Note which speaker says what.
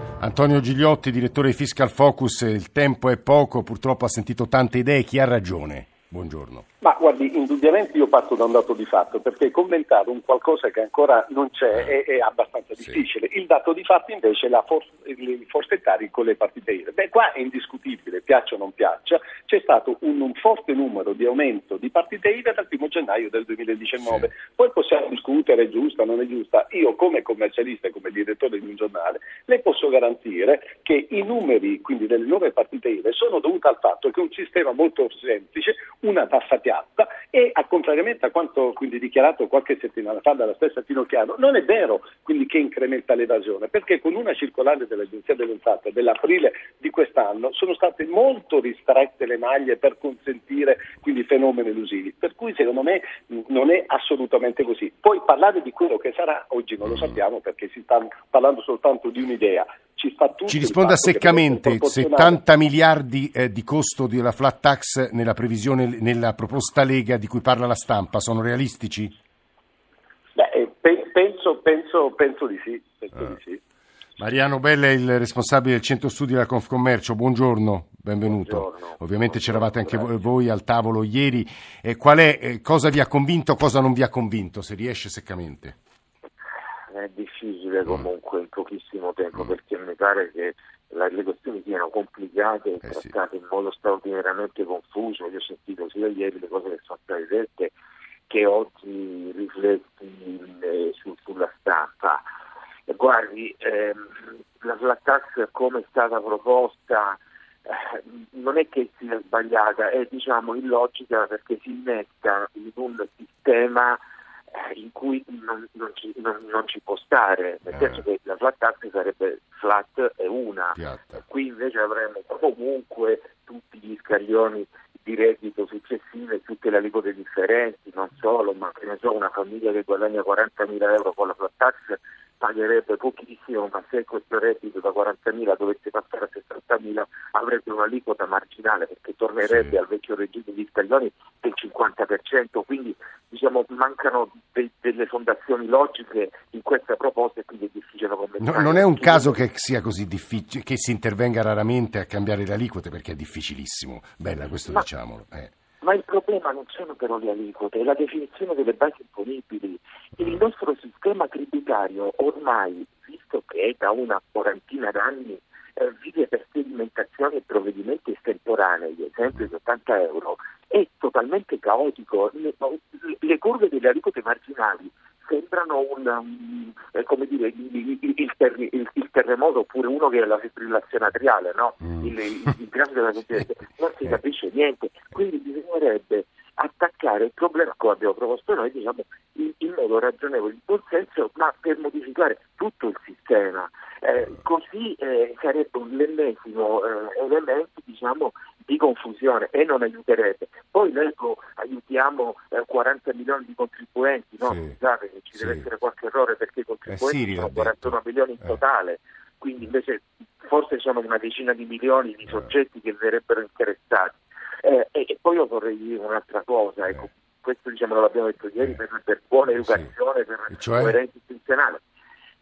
Speaker 1: Antonio Gigliotti, direttore di Fiscal Focus, il tempo è poco, purtroppo ha sentito tante idee, chi ha ragione? Buongiorno.
Speaker 2: Ma guardi, indubbiamente io parto da un dato di fatto, perché commentare un qualcosa che ancora non c'è è, è abbastanza difficile. Sì. Il dato di fatto invece è la for- il forfettari con le partite IVA. Beh, qua è indiscutibile, piaccia o non piaccia, c'è stato un, un forte numero di aumento di partite IVA dal 1 gennaio del 2019. Sì. Poi possiamo discutere è giusta o non è giusta. Io come commercialista e come direttore di un giornale le posso garantire che i numeri quindi delle nuove partite IVA sono dovuti al fatto che un sistema molto semplice, una tassa piatta e a contrariamente a quanto quindi dichiarato qualche settimana fa dalla stessa Finocchiaro, non è vero quindi che incrementa l'evasione, perché con una circolare dell'Agenzia delle Entrate dell'aprile di quest'anno sono state molto ristrette le maglie per consentire quindi fenomeni elusivi, per cui secondo me non è assolutamente così. Poi parlare di quello che sarà oggi non lo sappiamo perché si sta parlando soltanto di un'idea, ci,
Speaker 1: ci risponda seccamente, 70 miliardi eh, di costo della flat tax nella previsione, nella proposta Lega di cui parla la stampa, sono realistici?
Speaker 2: Beh, eh, penso, penso, penso, di sì. Penso ah. di sì.
Speaker 1: Mariano Bella è il responsabile del centro studi della Confcommercio, buongiorno, benvenuto. Buongiorno. Ovviamente c'eravate anche grazie. voi al tavolo ieri. Eh, qual è, eh, cosa vi ha convinto, cosa non vi ha convinto, se riesce seccamente?
Speaker 3: è difficile comunque in pochissimo tempo mm. perché mi pare che la, le questioni siano complicate e eh trattate sì. in modo straordinariamente confuso. Io ho sentito sia ieri le cose che sono state dette che oggi rifletti eh, su, sulla stampa. E guardi, ehm, la flat tax come è stata proposta eh, non è che sia sbagliata, è diciamo illogica perché si innesta in un sistema in cui non, non, ci, non, non, ci, può stare, nel eh. senso che la flat tax sarebbe flat e una, Piatta. qui invece avremo comunque tutti gli scaglioni di reddito successive, tutte le aliquote differenti, non solo, ma che ne so, una famiglia che guadagna 40.000 euro con la flat tax pagherebbe pochissimo, ma se questo reddito da 40.000 dovesse passare a 60.000 avrebbe un'aliquota marginale perché tornerebbe sì. al vecchio regime di scaglioni del 50%, quindi diciamo, mancano de- delle fondazioni logiche in questa proposta e quindi è difficile commentare.
Speaker 1: No, non è un caso che sia così difficile, che si intervenga raramente a cambiare le aliquote perché è difficilissimo, bella questo ma, diciamolo. Eh.
Speaker 3: Ma il problema non sono però le aliquote, è la definizione delle basi imponibili. Il nostro sistema tributario ormai, visto che è da una quarantina d'anni, eh, vive per sedimentazioni e provvedimenti estemporanei, esempio di 80 euro, è totalmente caotico. Le, le curve delle aliquote marginali sembrano un, um, come dire, il, il, ter, il, il, terremoto oppure uno che è la fibrillazione atriale, no? mm. il, il, grande della non si capisce niente, quindi bisognerebbe attaccare il problema, come abbiamo proposto noi, diciamo, in, in modo ragionevole, in buon senso, ma per modificare tutto il sistema. Eh, così eh, sarebbe un ennesimo eh, elemento diciamo, di confusione e non aiuterebbe. Poi noi aiutiamo 40 eh, milioni di contribuenti, no? Sì, Scusate che ci sì. deve essere qualche errore perché i contribuenti
Speaker 1: eh,
Speaker 3: sono 41 milioni in totale, quindi invece forse sono una decina di milioni di soggetti che verrebbero interessati. Eh, e, e, poi io vorrei dire un'altra cosa, ecco, questo diciamo, l'abbiamo detto ieri per, per buona educazione, per cioè? coerenza istituzionale.